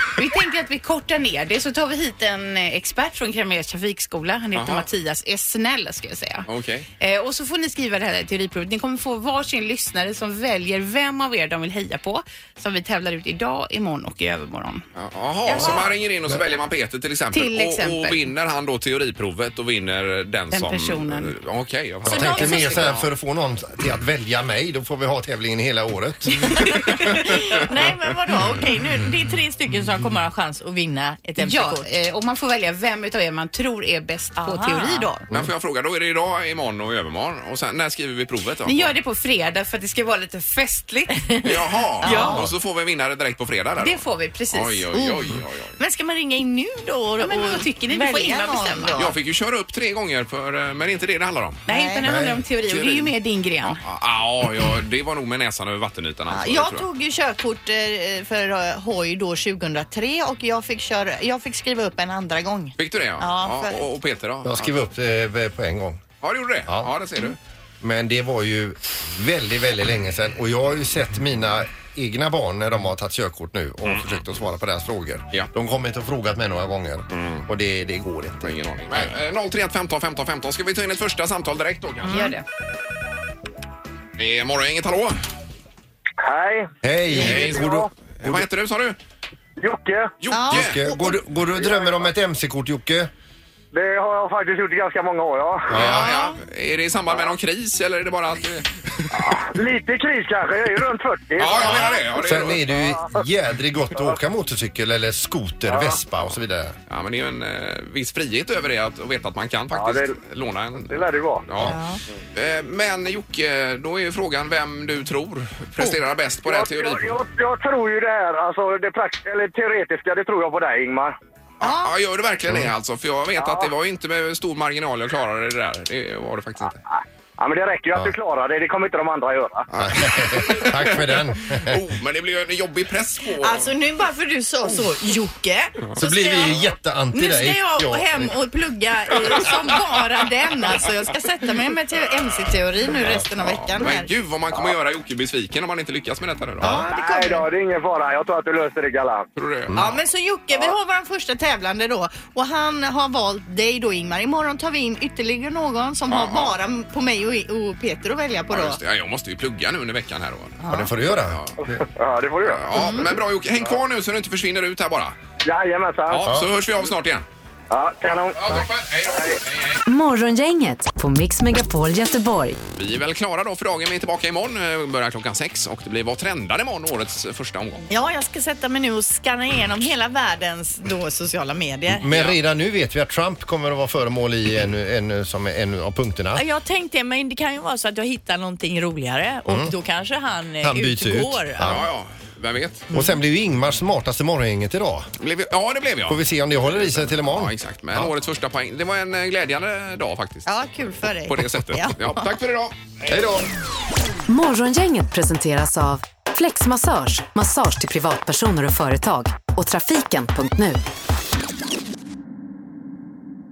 vi tänker att vi kortar ner det så tar vi hit en eh, expert från Cramérs trafikskola. Han heter Aha. Mattias S. Snäll ska jag säga. Okej. Eh, och så får ni skriva det här teoriprovet. Ni kommer få varsin lyssnare som väljer vem av er de vill heja på. Som vi tävlar ut idag, imorgon och i övermorgon. Jaha, så man ringer in och så väljer man Peter till exempel. Till Och, exempel. och vinner han då teoriprovet och vinner den, Den som... personen. Okej, jag Jag fattar. tänker mer så här för att få någon till att välja mig, då får vi ha tävlingen hela året. Nej men vadå, okej nu det är tre stycken som kommer ha chans att vinna ett Ja, MC-kort. eh, och man får välja vem utav er man tror är bäst på Aha. teori då. Men får jag fråga, då är det idag, imorgon och övermorgon och sen när skriver vi provet då? Ni gör det på fredag för att det ska vara lite festligt. Jaha, Ja. och så får vi en vinnare direkt på fredag där då? Det får vi precis. Oj, oj, oj, oj, oj. Men ska man ringa in nu då? Och, Mm. Ja, men vad tycker ni? Du får välja Ingmar någon bestämma. då? Jag fick ju köra upp tre gånger, för, eh, men det är inte det det handlar om. Nej, utan det handlar om teori och det är ju Teori. mer din gren. Ja, ah, ja, det var nog med näsan över vattenytan. Ja, Alltså, det Jag tror tog ju körkort eh, för eh, hoj då 2003 och jag fick, köra, jag fick skriva upp en andra gång. Fick du det? Ja. Ja, för- och, och Peter då? Jag skrev upp eh, på en gång. Ja, du gjorde det? Ja, Ja. det ser du. Men det var ju väldigt, väldigt länge sedan och jag har ju sett mina egna barn när de har tagit körkort nu och försökt att svara på deras frågor. Mm. Ja. Mm. De kommer inte och frågat mig några gånger och det, det går inte. Ingen aning. Men, eh, 031 15 15 15. Ska vi ta in ett första samtal direkt då kanske? Gör det. Det är Morgongänget, hallå! Hej! Hej! Går du, Eh, Vad heter du sa du? Jocke! Jocke! Jocke, går, du, går du och drömmer om ett MC-kort Jocke? Det har jag faktiskt gjort i ganska många år, ja. Ja, ja. Är det i samband med någon kris eller är det bara att... eh, Ja, Lite kris kanske, jag är ju runt 40. jag menar det. Ja, det Sen är det ju jädrigt gott att åka motorcykel eller skoter, vespa och så vidare. ja, men det är ju en eh, viss frihet över det att och veta att man kan faktiskt låna en. Det lär det vara. Ja. Eh, Men Jocke, då är ju frågan vem du tror presterar bäst på det här Oh. jag, jag, teoriprovet. jag, jag tror ju det här, alltså det prakt- eller teoretiska, det tror jag på dig Ingmar. Ja, gör du verkligen det alltså? För jag vet att det var ju inte med stor marginal jag klarade det där. Det var det faktiskt inte. Ja men det räcker ju att du klarar det, det kommer inte de andra göra. Tack för den. Oh, men det blir ju en jobbig press på... Alltså nu bara för du sa så, Jocke. Så blir ska vi ju jag- jätteanti Nu ska dig. jag Ja. hem och plugga eh, som bara den alltså. Jag ska sätta mig med te- MC-teori nu resten av veckan Men här. gud vad man kommer göra Jocke besviken om man inte lyckas med detta nu då. Ja, det Nej kommer. då, det är ingen fara. Jag tror att du löser det galant. Tror du det? Ja men så Jocke, vi har vår första tävlande då och han har valt dig då Ingmar. Imorgon tar vi in ytterligare någon som har bara på mig och, och Peter att välja på Ja, då. just det. Ja, jag måste ju plugga nu under veckan här då. Ja, det får du göra. Ja, det får du göra. Ja, men bra Jocke. Häng kvar nu så du inte försvinner ut här bara. Jajamensan. Ja, Ja. så hörs vi av snart igen. Ja, kanon. Ja, toppen. Hej då. Hej, hej. Morgongänget på Mix Megapol Göteborg. Vi är väl klara då för dagen. Vi är tillbaka imorgon. eh, Börjar klockan sex och det blir Vad trendar imorgon, årets första omgång. Ja, jag ska sätta mig nu och scanna igenom hela världens då sociala medier. Men redan nu vet vi att Trump kommer att vara föremål i en, en, som en av punkterna. Ja, Jag tänkte, men det kan ju vara så att jag hittar någonting roligare och då kanske han, eh, Han byts ut. utgår. Ja. Ja, ja. Vem vet? Och sen blev ju Ingmar smartaste morgongänget idag. Blev vi- Ja, det blev Får jag. vi se om det håller i sig till Ja, imorgon. exakt. Men årets första poäng. Det var en eh, glädjande dag faktiskt. Ja, kul för dig. På det sättet. Ja. Ja, tack för idag. Hej då! Morgongänget presenteras av Flexmassage, massage till privatpersoner och företag och trafiken.nu.